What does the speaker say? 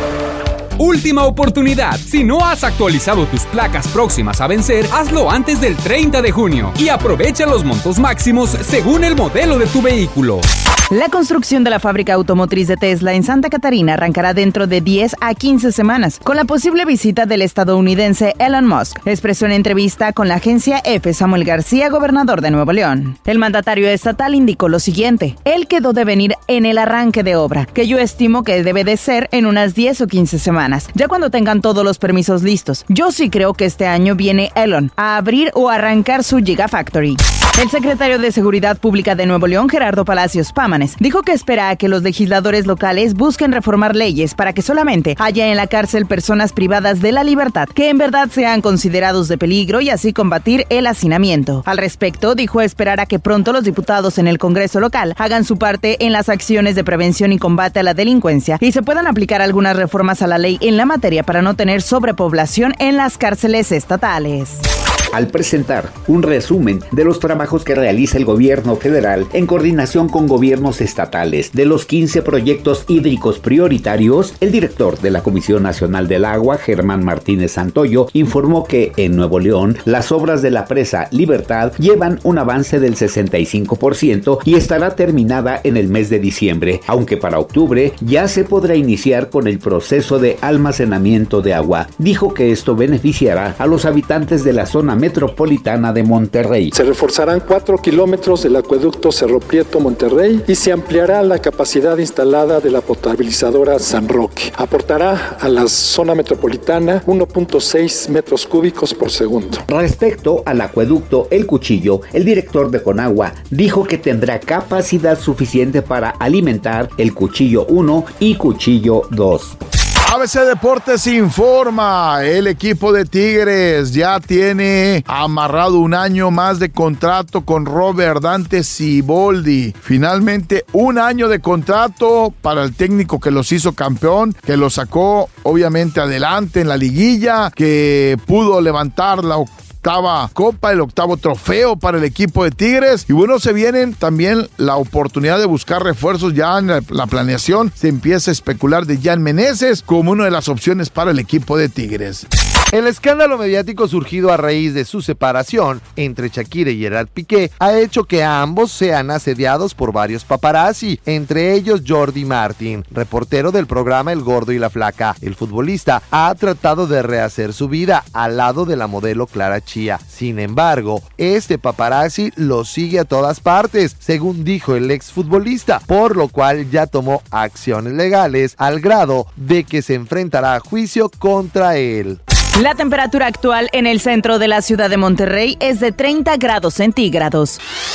Última oportunidad. Si no has actualizado tus placas próximas a vencer, hazlo antes del 30 de junio y aprovecha los montos máximos según el modelo de tu vehículo. La construcción de la fábrica automotriz de Tesla en Santa Catarina arrancará dentro de 10 a 15 semanas, con la posible visita del estadounidense Elon Musk, expresó en entrevista con la agencia F. Samuel García, gobernador de Nuevo León. El mandatario estatal indicó lo siguiente, él quedó de venir en el arranque de obra, que yo estimo que debe de ser en unas 10 o 15 semanas, ya cuando tengan todos los permisos listos. Yo sí creo que este año viene Elon a abrir o arrancar su Gigafactory. El secretario de Seguridad Pública de Nuevo León, Gerardo Palacios Pámanes, dijo que espera a que los legisladores locales busquen reformar leyes para que solamente haya en la cárcel personas privadas de la libertad que en verdad sean considerados de peligro y así combatir el hacinamiento. Al respecto, dijo esperar a que pronto los diputados en el Congreso local hagan su parte en las acciones de prevención y combate a la delincuencia y se puedan aplicar algunas reformas a la ley en la materia para no tener sobrepoblación en las cárceles estatales al presentar un resumen de los trabajos que realiza el gobierno federal en coordinación con gobiernos estatales de los 15 proyectos hídricos prioritarios, el director de la Comisión Nacional del Agua, Germán Martínez Santoyo, informó que en Nuevo León las obras de la presa Libertad llevan un avance del 65% y estará terminada en el mes de diciembre, aunque para octubre ya se podrá iniciar con el proceso de almacenamiento de agua. Dijo que esto beneficiará a los habitantes de la zona metropolitana de Monterrey. Se reforzarán cuatro kilómetros del acueducto Cerro Prieto Monterrey y se ampliará la capacidad instalada de la potabilizadora San Roque. Aportará a la zona metropolitana 1.6 metros cúbicos por segundo. Respecto al acueducto El Cuchillo, el director de Conagua dijo que tendrá capacidad suficiente para alimentar el Cuchillo 1 y Cuchillo 2. ABC Deportes informa, el equipo de Tigres ya tiene amarrado un año más de contrato con Robert Dante Siboldi. Finalmente un año de contrato para el técnico que los hizo campeón, que lo sacó obviamente adelante en la liguilla, que pudo levantar la octava copa, el octavo trofeo para el equipo de Tigres. Y bueno, se vienen también la oportunidad de buscar refuerzos ya en la planeación. Se empieza a especular de Jan Meneses como una de las opciones para el equipo de Tigres. El escándalo mediático surgido a raíz de su separación entre Shakira y Gerard Piqué ha hecho que ambos sean asediados por varios paparazzi, entre ellos Jordi Martin, reportero del programa El Gordo y la Flaca. El futbolista ha tratado de rehacer su vida al lado de la modelo Clara Chía. Sin embargo, este paparazzi lo sigue a todas partes, según dijo el exfutbolista, por lo cual ya tomó acciones legales al grado de que se enfrentará a juicio contra él. La temperatura actual en el centro de la ciudad de Monterrey es de 30 grados centígrados.